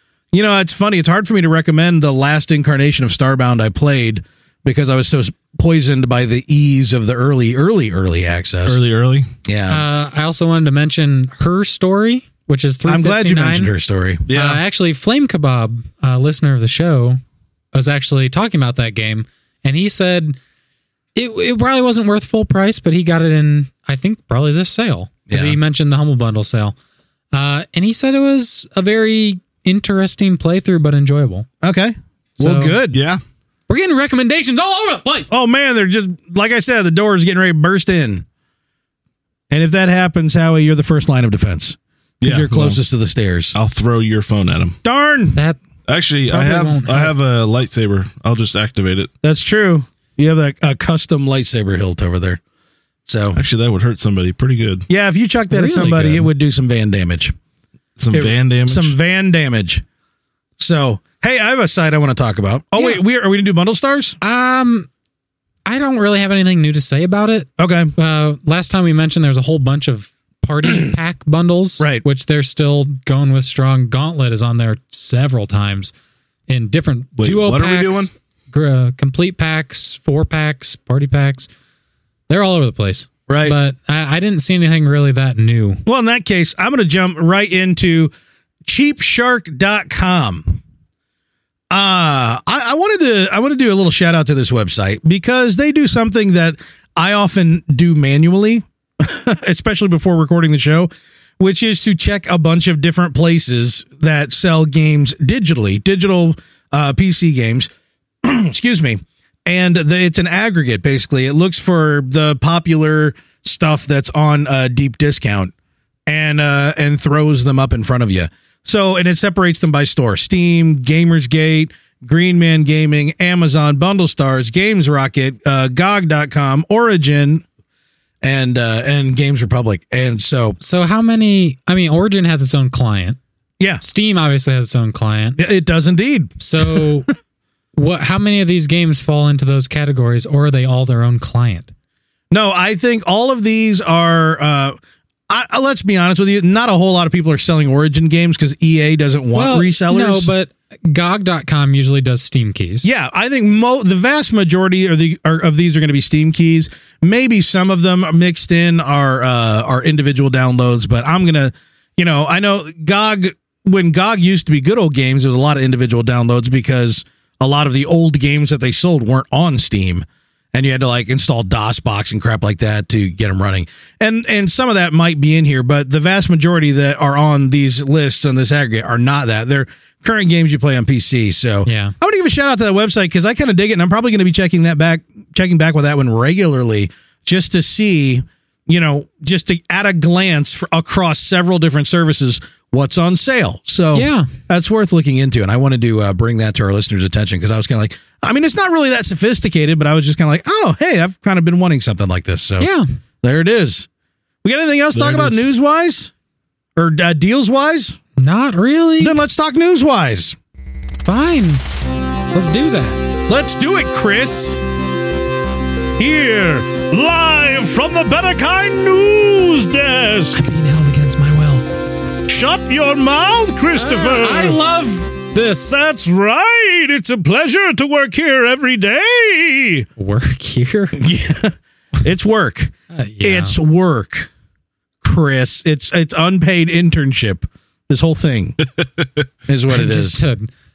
You know, it's funny. It's hard for me to recommend the last incarnation of Starbound I played because I was so s- poisoned by the ease of the early, early, early access. Early, early. Yeah. uh, I also wanted to mention her story, which is three. I'm glad you mentioned her story. Uh, actually, Flame Kebab, uh, listener of the show, was actually talking about that game, and he said it, it probably wasn't worth full price, but he got it in, I think, probably this sale because Yeah. he mentioned the Humble Bundle sale, uh, and he said it was a very interesting playthrough, but enjoyable. Okay. well, So- good. Yeah. We're getting recommendations all over the place. Oh, man. They're just, like I said, the door is getting ready to burst in. And if that happens, Howie, you're the first line of defense. 'Cause Yeah, you're closest to the stairs. Uh, I'll throw your phone at him. Darn. That Actually, I Probably won't have I have a lightsaber. I'll just activate it. That's true. You have a, a custom lightsaber hilt over there. So. Actually, that would hurt somebody pretty good. Yeah, if you chucked that at Really somebody, good. it would do some van damage. Some It- van damage. Some van damage. So, hey, I have a site I want to talk about. Oh Yeah. wait, we are, are we gonna do bundle stars? um, I don't really have anything new to say about it. Okay, uh, last time we mentioned there's a whole bunch of party pack bundles, Right. Which they're still going with strong. Gauntlet is on there several times in different Wait, duo what are we packs, doing? gr- uh, complete packs, four packs, party packs. They're all over the place, right. but I, I didn't see anything really that new. well, in that case, I'm gonna jump right into cheapshark.com. Uh, I, I wanted to I want to do a little shout out to this website because they do something that I often do manually, especially before recording the show, which is to check a bunch of different places that sell games digitally, digital uh, PC games. Excuse me. And the, it's an aggregate, basically. It looks for the popular stuff that's on a deep discount and uh, and throws them up in front of you. So and it separates them by store: Steam, GamersGate, Green Man Gaming, Amazon, Bundle Stars, Games Rocket, uh, GOG.com, Origin, and uh, and Games Republic. And so So how many? I mean, Origin has its own client. Yeah. Steam obviously has its own client. it does indeed. So, what? How many of these games fall into those categories, or are they all their own client? No, I think all of these are. Uh, I, I- let's be honest with you. Not a whole lot of people are selling Origin games because EA doesn't want resellers. No, but GOG.com usually does Steam keys. Yeah, I think mo- the vast majority of the are, of these are going to be Steam keys. Maybe some of them are mixed in are uh, are individual downloads, but I'm gonna, you know, I know GOG when GOG used to be good old games, there was a lot of individual downloads because a lot of the old games that they sold weren't on Steam, and you had to like install DOSBox and crap like that to get them running. And and some of that might be in here, but the vast majority that are on these lists on this aggregate are not that. They're current games you play on PC. So Yeah. I want to give a shout out to that website because I kind of dig it, and I'm probably going to be checking that back, checking back with that one regularly, just to see, you know, just to at a glance for, across several different services what's on sale. So Yeah. that's worth looking into, and I wanted to uh, bring that to our listeners' attention because I was kind of like, I mean, it's not really that sophisticated, but I was just kind of like, oh, hey, I've kind of been wanting something like this. So Yeah. there it is. We got anything else to There talk it about is. news wise or uh, deals wise? Not really. Then let's talk news wise. Fine. Let's do that. Let's do it, Chris. Here, live from the Benekind News Desk. I'm being held against my will. Shut your mouth, Christopher. Ah, I love this That's right. It's a pleasure to work here every day. work here. Yeah. It's work. Uh, yeah. It's work, Chris. It's it's unpaid internship. This whole thing is what it is. just a-